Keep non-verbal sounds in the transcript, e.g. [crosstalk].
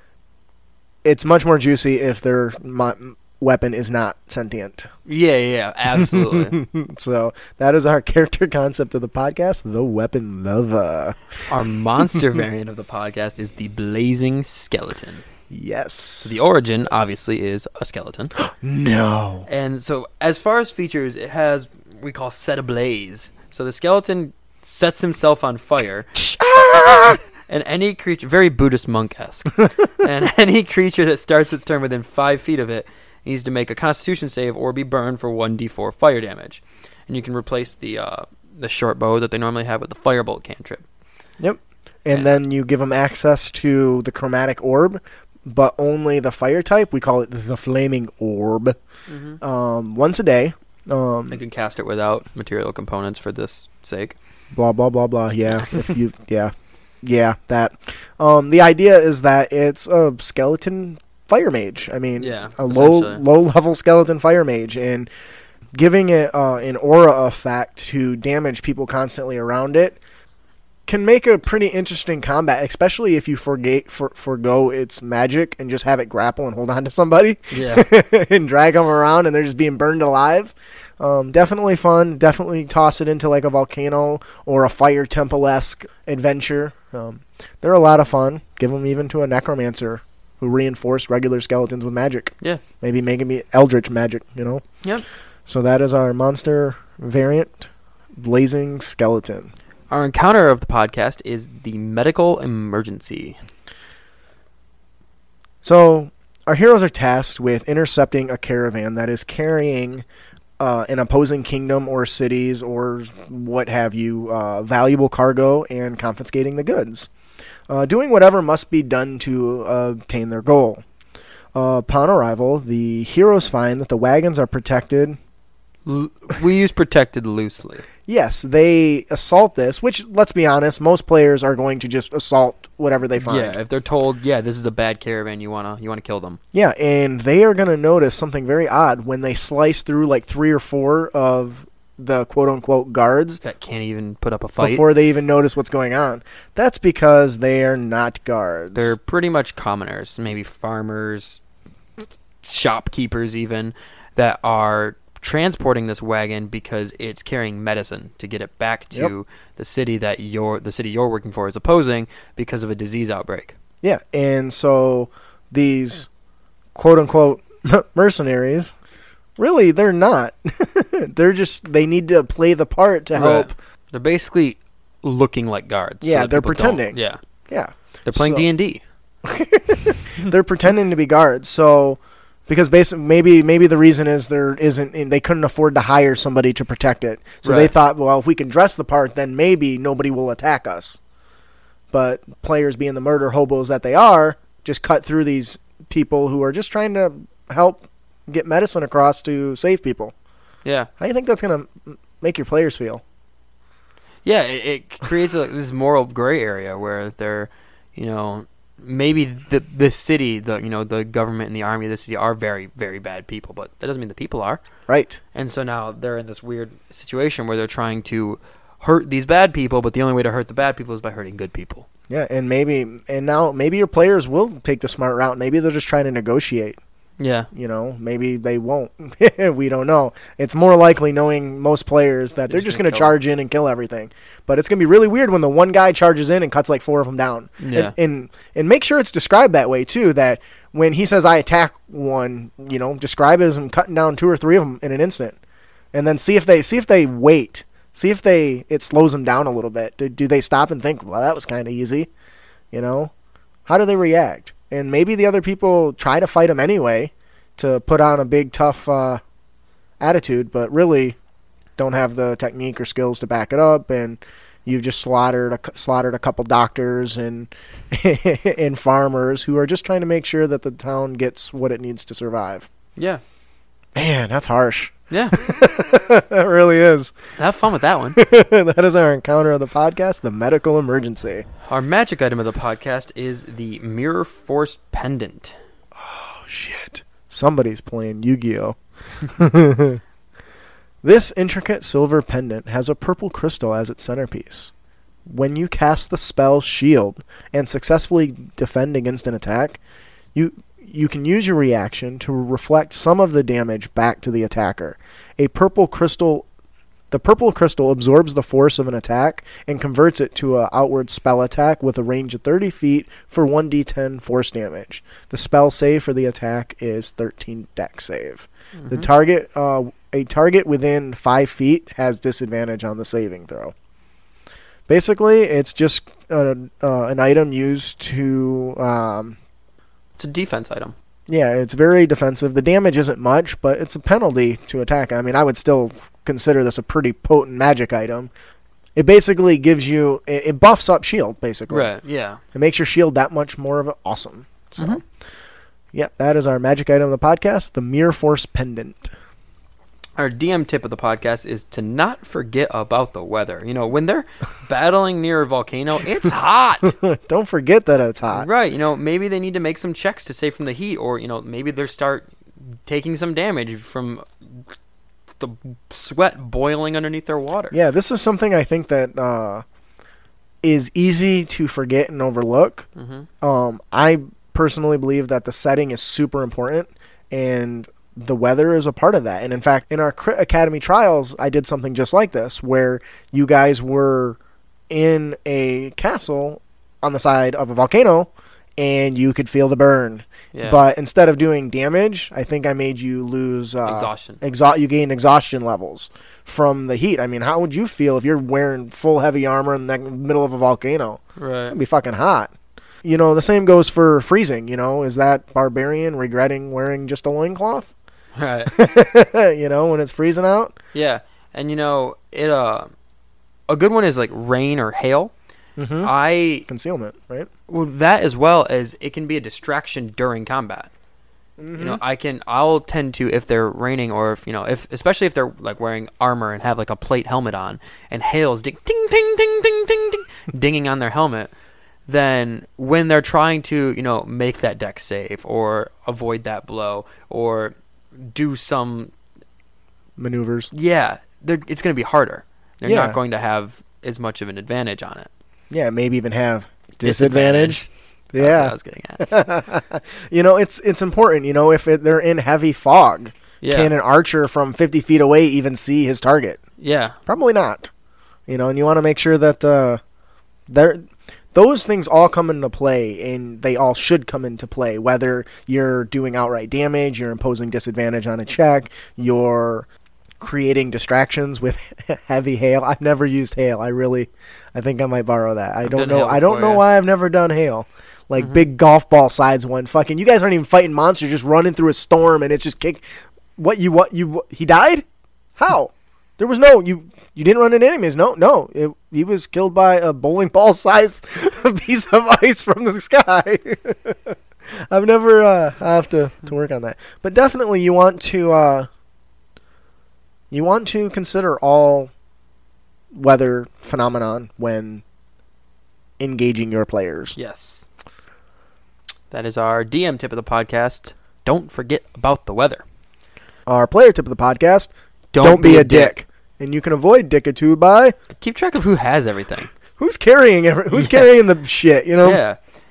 it's much more juicy if their mo- weapon is not sentient. Yeah, yeah, absolutely. [laughs] so that is our character concept of the podcast, the weapon lover. Our monster [laughs] variant of the podcast is the blazing skeleton. Yes. So the origin, obviously, is a skeleton. [gasps] no. And so, as far as features, it has what we call set ablaze. So the skeleton sets himself on fire, [laughs] ah! and any creature, very Buddhist monk esque, and any creature that starts its turn within five feet of it needs to make a Constitution save or be burned for one d4 fire damage. And you can replace the uh, the short bow that they normally have with the firebolt cantrip. Yep. And Yeah. then you give them access to the chromatic orb, but only the fire type. We call it the flaming orb. Um, once a day. Um, They can cast it without material components for this sake. blah blah blah blah. Yeah, [laughs] if you yeah, yeah that. Um, the idea is that it's a skeleton fire mage. I mean, Yeah, a low low level skeleton fire mage, and giving it uh, an aura effect to damage people constantly around it can make a pretty interesting combat, especially if you forget for, forgo its magic and just have it grapple and hold on to somebody Yeah. [laughs] and drag them around and they're just being burned alive. Um, definitely fun. Definitely toss it into like a volcano or a fire temple esque adventure. Um, they're a lot of fun. Give them even to a necromancer who reinforce regular skeletons with magic. yeah. Maybe making me eldritch magic, you know? Yep. So that is our monster variant, Blazing Skeleton. Our encounter of the podcast is the medical emergency. So our heroes are tasked with intercepting a caravan that is carrying uh, an opposing kingdom or cities or what have you uh, valuable cargo and confiscating the goods. Uh, doing whatever must be done to uh, obtain their goal. Uh, upon arrival, the heroes find that the wagons are protected. L- we use protected loosely. Yes, they assault this, which, let's be honest, most players are going to just assault whatever they find. Yeah, if they're told, yeah, this is a bad caravan, you wanna you wanna kill them. Yeah, and they are going to notice something very odd when they slice through like three or four of the quote unquote guards That can't even put up a fight. before they even notice what's going on. That's because they are not guards. They're pretty much commoners, maybe farmers, shopkeepers, even that are transporting this wagon because it's carrying medicine to get it back to Yep. the city that you're the city you're working for is opposing because of a disease outbreak. yeah, and so these quote unquote [laughs] mercenaries really they're not. [laughs] they're just they need to play the part to help. They're basically looking like guards. Yeah, that they're pretending. Yeah, Yeah. they're playing So- D and D. [laughs] they're pretending to be guards. So because basically maybe maybe the reason is there isn't they couldn't afford to hire somebody to protect it. So they thought, well, if we can dress the part, then maybe nobody will attack us. But players being the murder hobos that they are, just cut through these people who are just trying to help get medicine across to save people. Yeah, How do you think that's going to make your players feel? yeah. It, it creates a, this moral gray area where they're, you know, maybe the the city, the you know, the government and the army of the city are very very bad people, but that doesn't mean the people are. Right. And so now they're in this weird situation where they're trying to hurt these bad people, but the only way to hurt the bad people is by hurting good people. Yeah, and maybe and now maybe your players will take the smart route. Maybe they're just trying to negotiate. Yeah. You know, maybe they won't. [laughs] we don't know. It's more likely knowing most players that they're Just just gonna going to kill charge in and kill everything. But it's going to be really weird when the one guy charges in and cuts like four of them down. Yeah. And, and and make sure it's described that way too. That when he says I attack one, you know, describe it as him cutting down two or three of them in an instant, and then see if they see if they wait. See if they it slows them down a little bit. Do, do they stop and think, well, that was kind of easy, you know? How do they react? And maybe the other people try to fight him anyway to put on a big tough uh, attitude, but really don't have the technique or skills to back it up, and you've just slaughtered a, slaughtered a couple doctors and [laughs] and farmers who are just trying to make sure that the town gets what it needs to survive. Yeah. Man, that's harsh. Yeah. [laughs] that really is. Have fun with that one. [laughs] that is our encounter of the podcast, the medical emergency. Our magic item of the podcast is the Mirror Force Pendant. Oh shit. Somebody's playing Yu-Gi-Oh. [laughs] this intricate silver pendant has a purple crystal as its centerpiece. When you cast the spell Shield and successfully defend against an attack, you you can use your reaction to reflect some of the damage back to the attacker. A purple crystal the purple crystal absorbs the force of an attack and converts it to an outward spell attack with a range of 30 feet for 1d10 force damage. The spell save for the attack is 13 Dex save. The target, uh, a target within 5 feet has disadvantage on the saving throw. Basically, it's just uh, uh, an item used to um, It's a defense item. yeah, it's very defensive. The damage isn't much, but it's a penalty to attack. I mean, I would still consider this a pretty potent magic item. It basically gives you it, it buffs up shield basically. Right. Yeah. It makes your shield that much more of an awesome. So, Mhm. yeah, that is our magic item of the podcast, the Mirror Force pendant. Our DM tip of the podcast is to not forget about the weather. You know, when they're [laughs] battling near a volcano, it's hot. [laughs] Don't forget that it's hot. Right. You know, maybe they need to make some checks to save from the heat, or you know, maybe they start taking some damage from the sweat boiling underneath their water. Yeah, this is something I think that uh, is easy to forget and overlook. hmm Um, I personally believe that the setting is super important, and the weather is a part of that. And in fact, in our Academy trials, I did something just like this, where you guys were in a castle on the side of a volcano, and you could feel the burn. Yeah. But instead of doing damage, I think I made you lose uh, Exhaustion. Exha- you gain exhaustion levels from the heat. I mean, how would you feel if you're wearing full heavy armor in the middle of a volcano? right. It'd be fucking hot. You know, the same goes for freezing. You know, is that barbarian regretting wearing just a loincloth? Right. [laughs] you know, when it's freezing out? Yeah, and you know it. Uh, a good one is like rain or hail. Mm-hmm. I Concealment, right? well that as well as it can be a distraction during combat. You know, I can. I'll tend to if they're raining or if you know if especially if they're like wearing armor and have like a plate helmet on and hail's ding ding ding ding ding ding ding [laughs] dinging on their helmet. Then when they're trying to you know make that Dex save or avoid that blow or do some Maneuvers. yeah, they're, it's going to be harder. They're Yeah. not going to have as much of an advantage on it. Yeah, maybe even have disadvantage. That's what I was getting at. [laughs] you know, it's it's important. You know, if it, they're in heavy fog, Yeah, can an archer from 50 feet away even see his target? yeah, Probably not. You know, and you want to make sure that uh, there, those things all come into play, and they all should come into play. Whether you're doing outright damage, you're imposing disadvantage on a check, you're creating distractions with [laughs] heavy hail. I've never used hail. I really, I think I might borrow that. I I've don't know. I don't know why I've never done hail. Like Mhm. big golf ball sides one. Fucking, you guys aren't even fighting monsters. Just running through a storm, and it's just kick. What you what you he died? How? There was no you. You didn't run into enemies. No, no. It, he was killed by a bowling ball [laughs] size [laughs] piece of ice from the sky. [laughs] I've never. Uh, I have to to work on that. But definitely, you want to. Uh, you want to consider all weather phenomenon when engaging your players. yes. That is our DM tip of the podcast. Don't forget about the weather. Our player tip of the podcast: Don't, Don't, be, a dick. And you can avoid dickitude by Keep track of who has everything. who's carrying every, who's [laughs] carrying the shit? You know. Yeah.